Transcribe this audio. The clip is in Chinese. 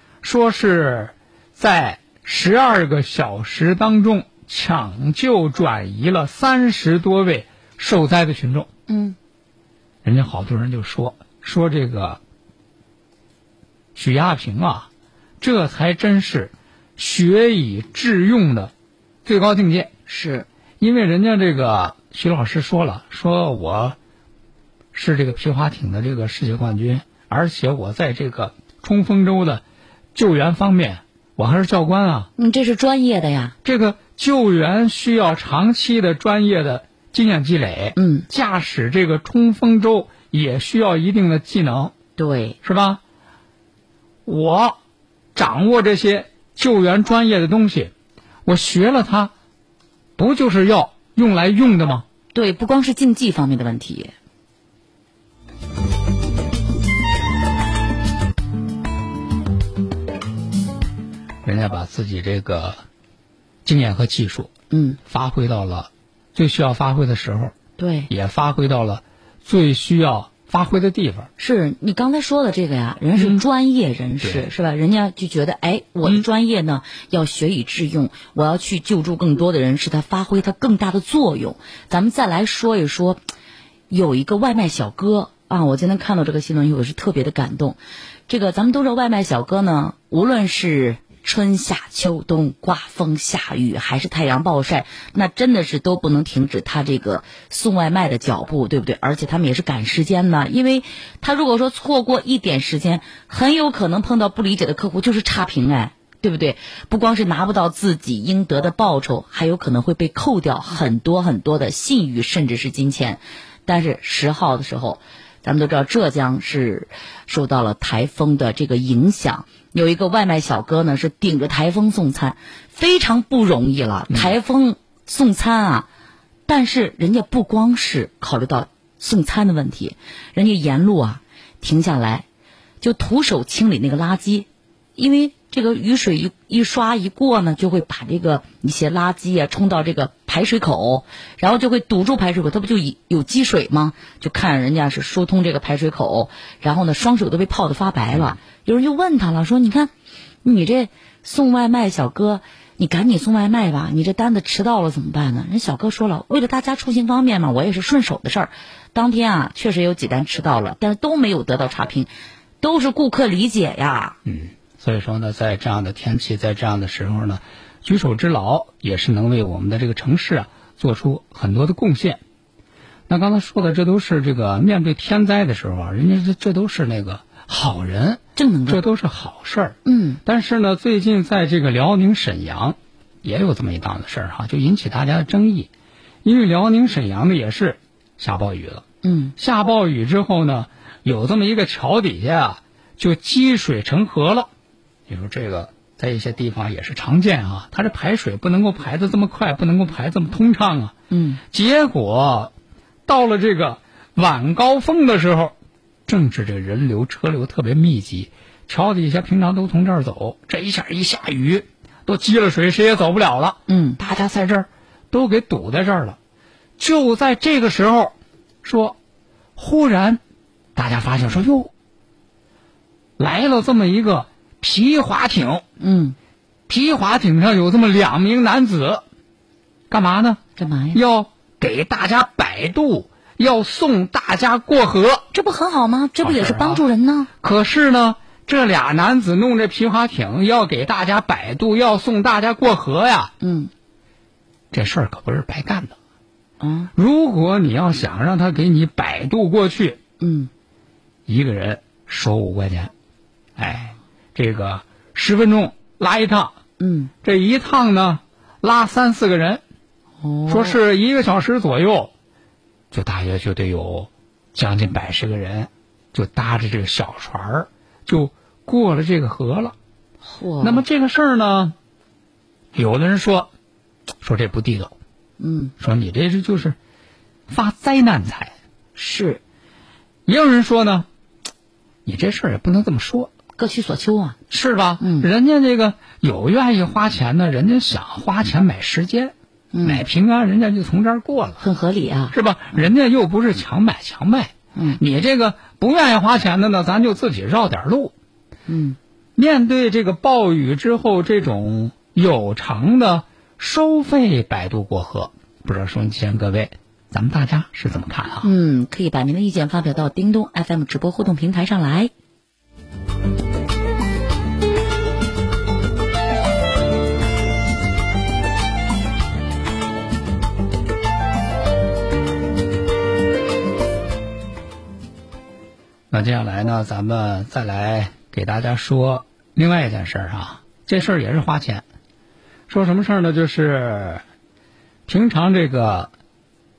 说是在十二个小时当中抢救转移了三十多位受灾的群众。嗯，人家好多人就说说这个许亚平啊，这才真是学以致用的最高境界。是，因为人家这个徐老师说了，说我是这个皮划艇的这个世界冠军，而且我在这个冲锋舟的救援方面，我还是教官啊。嗯，这是专业的呀，这个救援需要长期的专业的经验积累，嗯，驾驶这个冲锋舟也需要一定的技能，对，是吧？我掌握这些救援专业的东西，我学了它，不就是要用来用的吗？对，不光是竞技方面的问题，人家把自己这个经验和技术嗯，发挥到了最需要发挥的时候，对，也发挥到了最需要发挥的地方。是你刚才说的这个呀，人家是专业人士、对是吧？人家就觉得，哎，我的专业呢、要学以致用，我要去救助更多的人，使他发挥他更大的作用。咱们再来说一说，有一个外卖小哥啊，我今天看到这个新闻以后我是特别的感动。这个咱们都知道，外卖小哥呢，无论是春夏秋冬、刮风下雨，还是太阳暴晒，那真的是都不能停止他这个送外卖的脚步，对不对？而且他们也是赶时间呢，因为他如果说错过一点时间，很有可能碰到不理解的客户，就是差评哎。对不对？不光是拿不到自己应得的报酬，还有可能会被扣掉很多很多的信誉，甚至是金钱。但是十号的时候，咱们都知道浙江是受到了台风的这个影响，有一个外卖小哥呢是顶着台风送餐，非常不容易了。台风送餐啊，但是人家不光是考虑到送餐的问题，人家沿路啊停下来，就徒手清理那个垃圾，因为这个雨水一一刷一过呢，就会把这个一些垃圾啊冲到这个排水口，然后就会堵住排水口，它不就一有积水吗？就看人家是疏通这个排水口，然后呢，双手都被泡得发白了。有人就问他了，说：“你看，你这送外卖小哥，你赶紧送外卖吧，你这单子迟到了怎么办呢？”人小哥说了，为了大家出行方便嘛，我也是顺手的事儿。当天啊，确实有几单迟到了，但是都没有得到差评，都是顾客理解呀。嗯所以说呢，在这样的天气，在这样的时候呢，举手之劳也是能为我们的这个城市啊做出很多的贡献。那刚才说的，这都是这个面对天灾的时候啊，人家这这都是那个好人，正能量这都是好事儿。嗯，但是呢，最近在这个辽宁沈阳，也有这么一档子事儿、哈，就引起大家的争议，因为辽宁沈阳呢也是下暴雨了，嗯下暴雨之后呢，有这么一个桥底下啊，就积水成河了。你说这个在一些地方也是常见啊，它这排水不能够排的这么快，不能够排这么通畅啊。嗯结果到了这个晚高峰的时候，正是这人流车流特别密集，桥底下平常都从这儿走，这一下一下雨，都积了水，谁也走不了了。嗯大家在这儿都给堵在这儿了。就在这个时候，说，忽然，大家发现说哟，来了这么一个皮划艇，嗯，皮划艇上有这么两名男子，干嘛呢？干嘛呀？要给大家摆渡，要送大家过河。这不很好吗？这不也好是事儿啊帮助人呢？可是呢，这俩男子弄这皮划艇要给大家摆渡，要送大家过河呀，嗯这事儿可不是白干的。啊如果你要想让他给你摆渡过去，嗯一个人收五块钱，哎，这个十分钟拉一趟，嗯这一趟呢拉三四个人，哦，说是一个小时左右，就大约就得有将近百十个人，就搭着这个小船儿就过了这个河了。嚯，那么这个事儿呢，有的人说，说这不地道，嗯说你这是就是发灾难财。是也有人说呢，你这事儿也不能这么说，各取所求啊。是吧？嗯人家这个有愿意花钱的，人家想花钱买时间，嗯买平安，人家就从这儿过了。很合理啊。是吧？人家又不是强买强卖，嗯你这个不愿意花钱的呢，咱就自己绕点路。嗯面对这个暴雨之后这种有偿的收费摆渡过河，不知道收音机前各位，咱们大家是怎么看啊？嗯，可以把您的意见发表到叮咚 FM 直播互动平台上来。那接下来呢，咱们再来给大家说另外一件事儿啊，这事儿也是花钱。说什么事儿呢？就是平常这个